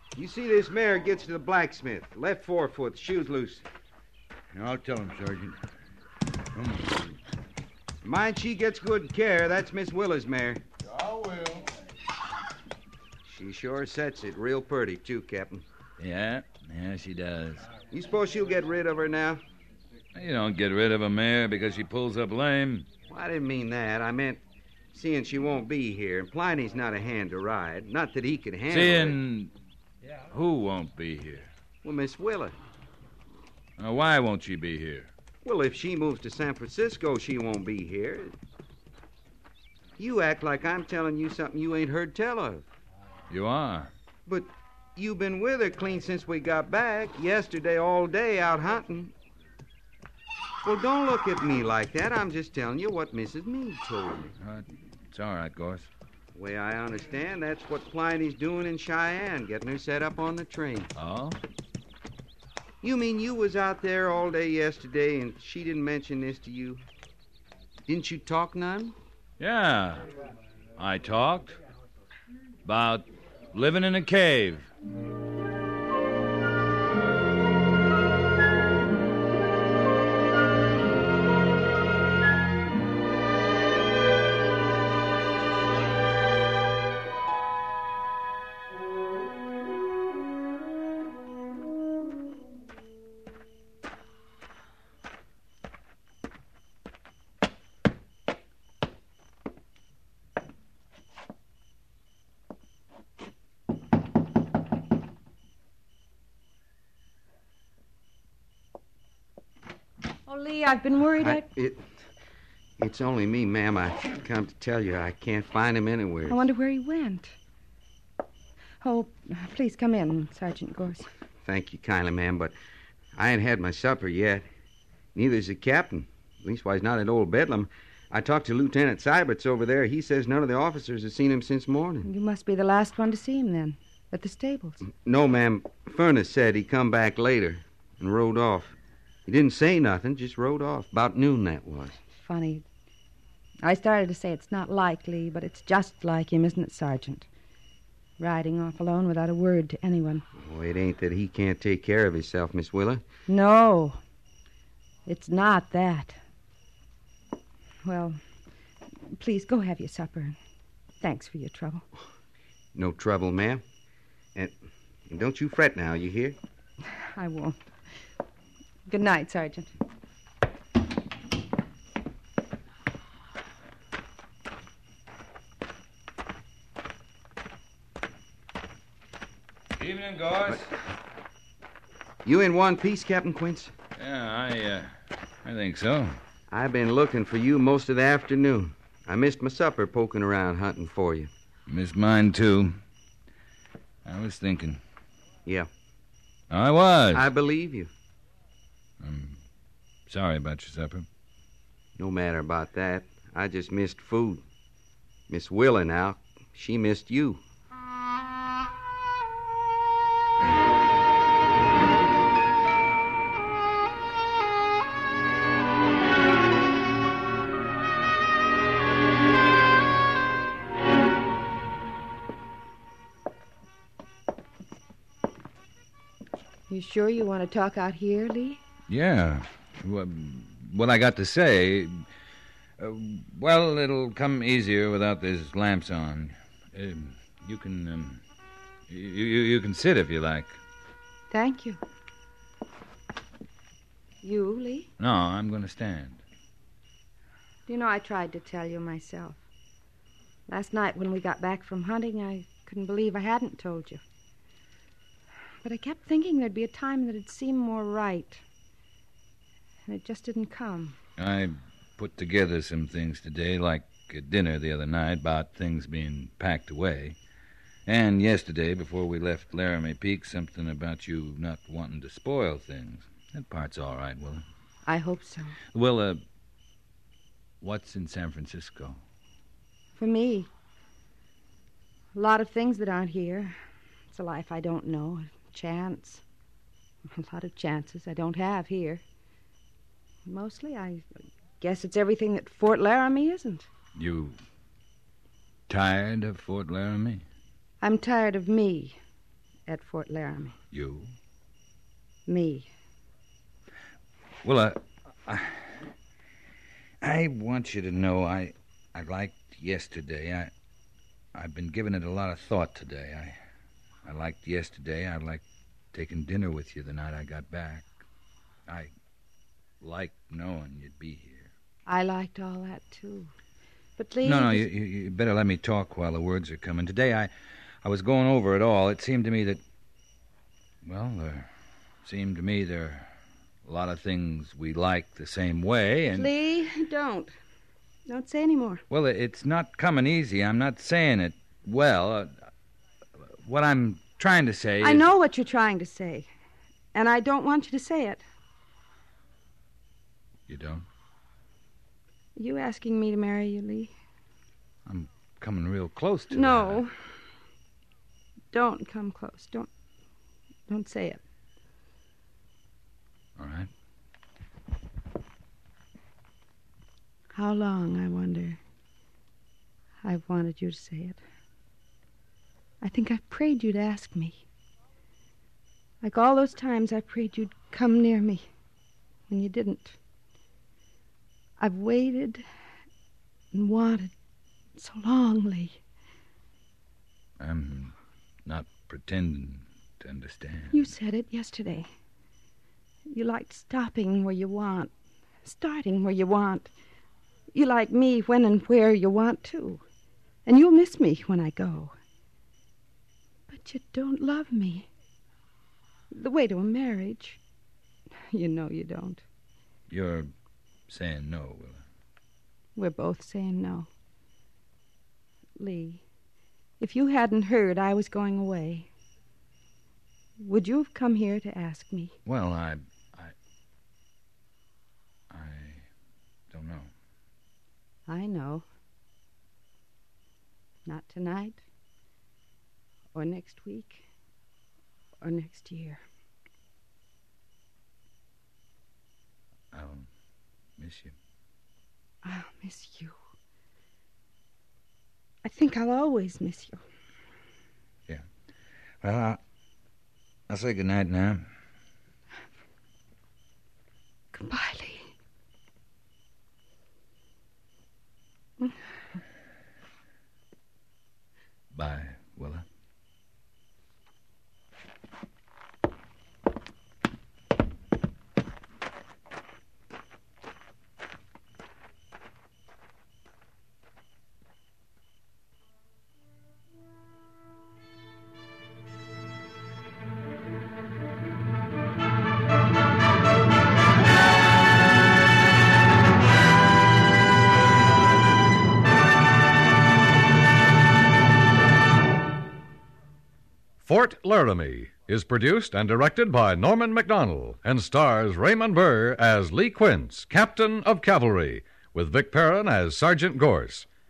you see this mare gets to the blacksmith. Left forefoot, shoes loose. I'll tell him, Sergeant. Mind she gets good care. That's Miss Willa's mare. I will. She sure sets it real pretty, too, Captain. Yeah, yeah, she does. You suppose she'll get rid of her now? You don't get rid of a mare because she pulls up lame. Well, I didn't mean that. I meant seeing she won't be here. And Pliny's not a hand to ride. Not that he can handle it. Seeing who won't be here. Well, Miss Willa. Now, why won't she be here? Well, if she moves to San Francisco, she won't be here. You act like I'm telling you something you ain't heard tell of. You are. But you've been with her clean since we got back, yesterday all day out hunting. Well, don't look at me like that. I'm just telling you what Mrs. Meade told me. Uh, It's all right, Gorse. The way I understand, that's what Pliny's doing in Cheyenne, getting her set up on the train. Oh? You mean you was out there all day yesterday and she didn't mention this to you? Didn't you talk none? Yeah. I talked about living in a cave. Blackie, Oh, I've been worried. I, I, it, it's only me, ma'am. I come to tell you I can't find him anywhere. I wonder where he went. Oh, please come in, Sergeant Gorse. Thank you kindly, ma'am, but I ain't had my supper yet. Neither's the captain. Leastwise, not at Old Bedlam. I talked to Lieutenant Syberts over there. He says none of the officers have seen him since morning. You must be the last one to see him then, at the stables. No, ma'am. Furnace said he come back later and rode off. He didn't say nothing, just rode off. About noon, that was. Funny. I started to say it's not likely, but it's just like him, isn't it, Sergeant? Riding off alone without a word to anyone. Oh, it ain't that he can't take care of himself, Miss Willa. No, it's not that. Well, please go have your supper. Thanks for your trouble. No trouble, ma'am. And, and don't you fret now, you hear? I won't. Good night, Sergeant. Evening, guys. You in one piece, Captain Quince? Yeah, I, uh, I think so. I've been looking for you most of the afternoon. I missed my supper poking around hunting for you. Missed mine, too. I was thinking. Yeah. I was. I believe you. I'm sorry about your supper. No matter about that. I just missed food. Miss Willa now, she missed you. You sure you want to talk out here, Lee? Yeah. What, what I got to say. Uh, well, it'll come easier without these lamps on. Uh, you can. Um, you, you, you can sit if you like. Thank you. You, Lee? No, I'm going to stand. Do you know I tried to tell you myself? Last night when we got back from hunting, I couldn't believe I hadn't told you. But I kept thinking there'd be a time that'd seem more right. And it just didn't come. I put together some things today, like at dinner the other night, about things being packed away. And yesterday, before we left Laramie Peak, something about you not wanting to spoil things. That part's all right, Willa. I hope so. Willa, uh, what's in San Francisco? For me, a lot of things that aren't here. It's a life I don't know. Chance. A lot of chances I don't have here. Mostly, I guess it's everything that Fort Laramie isn't. You tired of Fort Laramie? I'm tired of me at Fort Laramie. You? Me. Well, I, I, I want you to know I, I liked yesterday. I, I've been giving it a lot of thought today. I, I liked yesterday. I liked taking dinner with you the night I got back. I liked knowing you'd be here. I liked all that too. But Lee, No, no, you, you, you better let me talk while the words are coming. Today I, I was going over it all. It seemed to me that, well, there seemed to me there are a lot of things we like the same way, and Lee, don't, don't say any more. well, it- it's not coming easy. I'm not saying it well. Uh, What I'm trying to say. I is- know what you're trying to say, and I don't want you to say it. you don't. Are you asking me to marry you, Lee? Coming real close to No. Don't come close. Don't, don't say it. that. All right. How long, I wonder. I've wanted you to say it. I think I prayed you'd ask me. Like all those times I prayed you'd come near me, and you didn't. I've waited and wanted so long, Lee. I'm not pretending to understand. You said it yesterday. You liked stopping where you want, starting where you want. You like me when and where you want to. And you'll miss me when I go. But you don't love me. The way to a marriage. You know you don't. You're saying no, Willa. We're both saying no. Lee, if you hadn't heard I was going away, would you have come here to ask me? Well, I. I. I don't know. I know. Not tonight, or next week, or next year. I'll miss you. I'll miss you. I think I'll always miss you. Well, I, I'll say goodnight now. Goodbye, Lee. Bye, Willa. Fort Laramie is produced and directed by Norman McDonald and stars Raymond Burr as Lee Quince, Captain of Cavalry, with Vic Perrin as Sergeant Gorse.